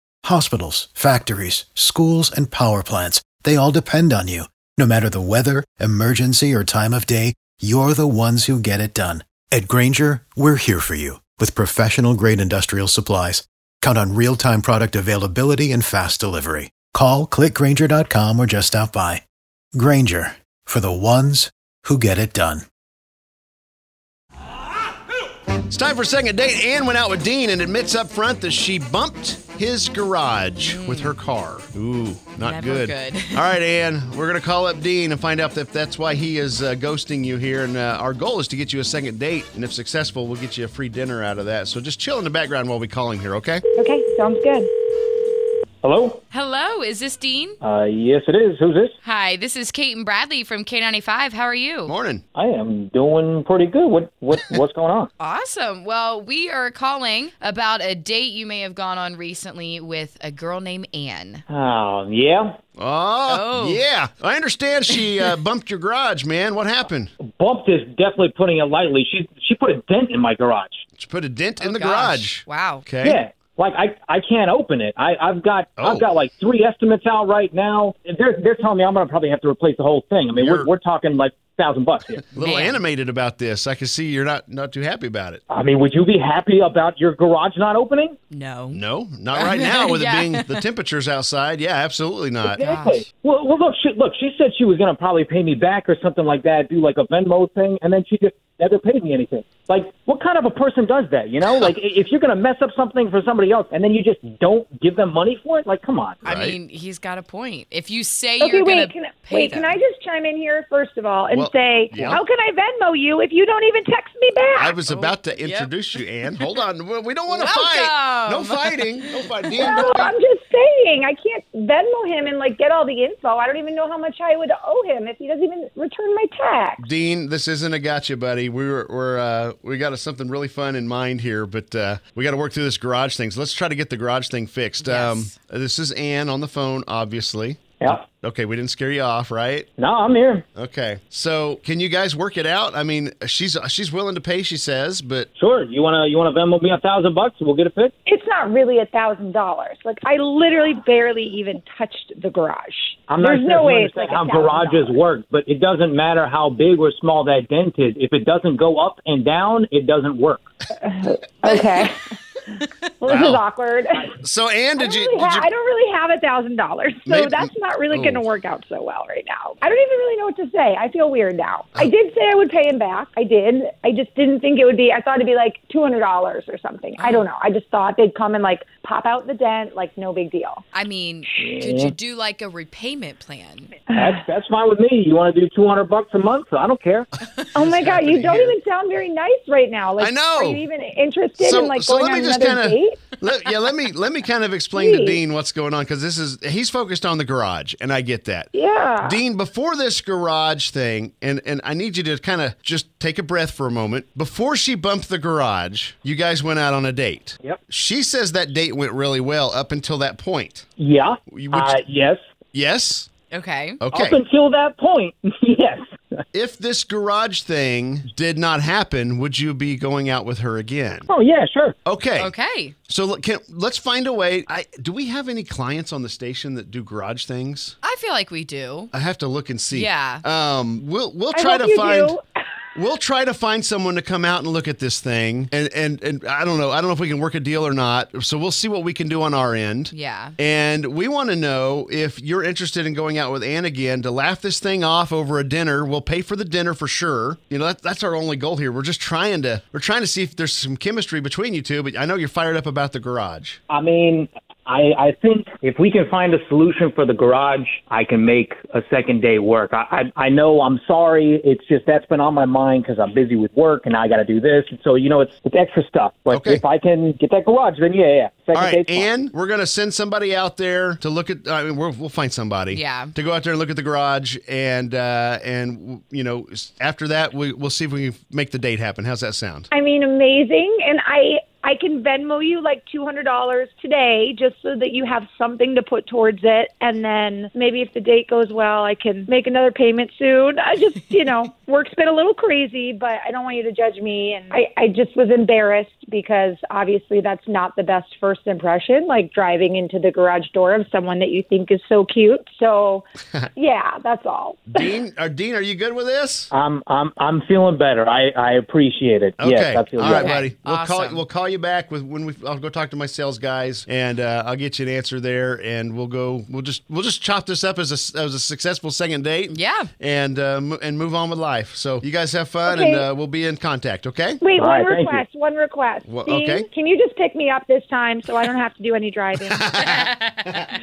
Hospitals, factories, schools, and power plants, they all depend on you. No matter the weather, emergency, or time of day, you're the ones who get it done. At Granger, we're here for you with professional grade industrial supplies. Count on real time product availability and fast delivery. Call clickgranger.com or just stop by. Granger for the ones who get it done. It's time for second date. Anne went out with Dean and admits up front that she bumped his garage with her car. Ooh, not Never good. All right, Anne, we're going to call up Dean and find out if that's why he is uh, ghosting you here. And uh, our goal is to get you a second date. And if successful, we'll get you a free dinner out of that. So just chill in the background while we call him here, okay? Okay, sounds good. Hello? Hello, is this Dean? Uh, yes, it is. Who's this? Hi, this is Kate and Bradley from K95. How are you? Morning. I am doing pretty good. What what what's going on? Awesome. Well, we are calling about a date you may have gone on recently with a girl named Anne. Oh, yeah. Oh, Oh. yeah. I understand she uh, bumped your garage, man. What happened? Bumped is definitely putting it lightly. She she put a dent in my garage. She put a dent in Oh, the gosh. garage. Wow. Okay. Yeah. Like I, I can't open it. I, I've got Oh. I've got like three estimates out right now. And They're they're telling me I'm gonna probably have to replace the whole thing. I mean You're- we're we're talking like thousand bucks here. A little Man. animated about this. I can see you're not not too happy about it. I mean, would you be happy about your garage not opening? No. No, not right now with Yeah. it being the temperatures outside. Yeah, absolutely not. Exactly. Well, well, look, she, look. She said she was going to probably pay me back or something like that, do like a Venmo thing, and then she just never paid me anything. Like, what kind of a person does that? You know, like i- if you're going to mess up something for somebody else and then you just don't give them money for it, like, come on. I Right. mean, he's got a point. If you say Okay, you're going wait, to can, pay wait, them. can I just chime in here first of all and Well, say, yeah. how can I Venmo you if you don't even text me back? I Oh, was about to introduce you, Anne. Hold on. We- We don't want to fight. No Welcome. fighting. No fighting. no, I'm just saying, I can't Venmo him and like get all the info. I don't even know how much I would owe him if he doesn't even return my text. Dean, this isn't a gotcha, buddy. We were, we're uh, we got something really fun in mind here, but uh, we got to work through this garage thing. So let's try to get the garage thing fixed. Yes. Um, this is Anne on the phone, obviously. Yeah. Okay, we didn't scare you off, right? No, I'm here. Okay. So can you guys work it out? I mean, she's she's willing to pay, she says, but Sure. You wanna you wanna Venmo me a thousand bucks? We'll get it fixed. It's not really a thousand dollars. Like I literally barely even touched the garage. I'm There's not sure no if you way it's understand like how $1,000. garages work, but it doesn't matter how big or small that dent is. If it doesn't go up and down, it doesn't work. Okay. well, this is Wow. awkward. so Anne, I did you? don't, really did ha- you- I don't really have a thousand dollars, so Maybe- that's not really oh. going to work out so well right now. I don't even really know what to say. I feel weird now. I Oh. did say I would pay him back. I did. I just didn't think it would be. I thought it'd be like two hundred dollars or something. I don't know. I just thought they'd come and like pop out the dent, like no big deal. I mean, could you do like a repayment plan? That's that's fine with me. You want to do two hundred bucks a month? I don't care. Oh my god, you don't here? even sound very nice right now. Like, I know. Are you even interested in like going on another kinda- date? let, yeah, let me let me kind of explain to Please. Dean what's going on because this is he's focused on the garage, and I get that. Yeah. Dean, before this garage thing, and and I need you to kind of just take a breath for a moment. Before she bumped the garage, you guys went out on a date. Yep. She says that date went really well up until that point. Yeah. You- Uh, which- yes. Yes. Okay. Okay. Up until that point, yes. if this garage thing did not happen, would you be going out with her again? Oh yeah, sure. Okay. Okay. So look, can, let's find a way. I, do we have any clients on the station that do garage things? I feel like we do. I have to look and see. Yeah. Um. We'll we'll I try hope to you find. do. We'll try to find someone to come out and look at this thing, and and and I don't know. I don't know if we can work a deal or not. So we'll see what we can do on our end. Yeah. And we want to know if you're interested in going out with Ann again to laugh this thing off over a dinner. We'll pay for the dinner for sure. You know, that, that's our only goal here. We're just trying to we're trying to see if there's some chemistry between you two. But I know you're fired up about the garage. I mean, I I think if we can find a solution for the garage, I can make a second day work. I I, I know I'm sorry. It's just that's been on my mind because I'm busy with work and I got to do this. And so you know, it's it's extra stuff. But Okay. if I can get that garage, then yeah, yeah. Second All right, date's fine. and we're gonna send somebody out there to look at. I mean, we'll, we'll find somebody. Yeah. To go out there and look at the garage, and uh, and you know, s- after that, we we'll see if we can make the date happen. How's that sound? I mean, amazing. And I I can Venmo you like two hundred dollars today, just so that you have something to put towards it. And then maybe if the date goes well, I can make another payment soon. I just you know work's been a little crazy, but I don't want you to judge me. And I, I just was embarrassed because obviously that's not the best first impression, like driving into the garage door of someone that you think is so cute. So, yeah, that's all. Dean, uh, Dean, are you good with this? I'm I'm I'm feeling better. I I appreciate it. Okay. Yes, I feel All right, better. Okay. buddy. We'll call Awesome. we'll call you back with when we I'll go talk to my sales guys and uh, I'll get you an answer there and we'll go we'll just we'll just chop this up as a as a successful second date. Yeah. And uh, mo- and move on with life. So you guys have fun and Okay. uh, we'll be in contact, okay? Wait, All one right, thank you. request. One request. Wha- Dean, okay. Can you just pick me up this time so I don't have to do any driving?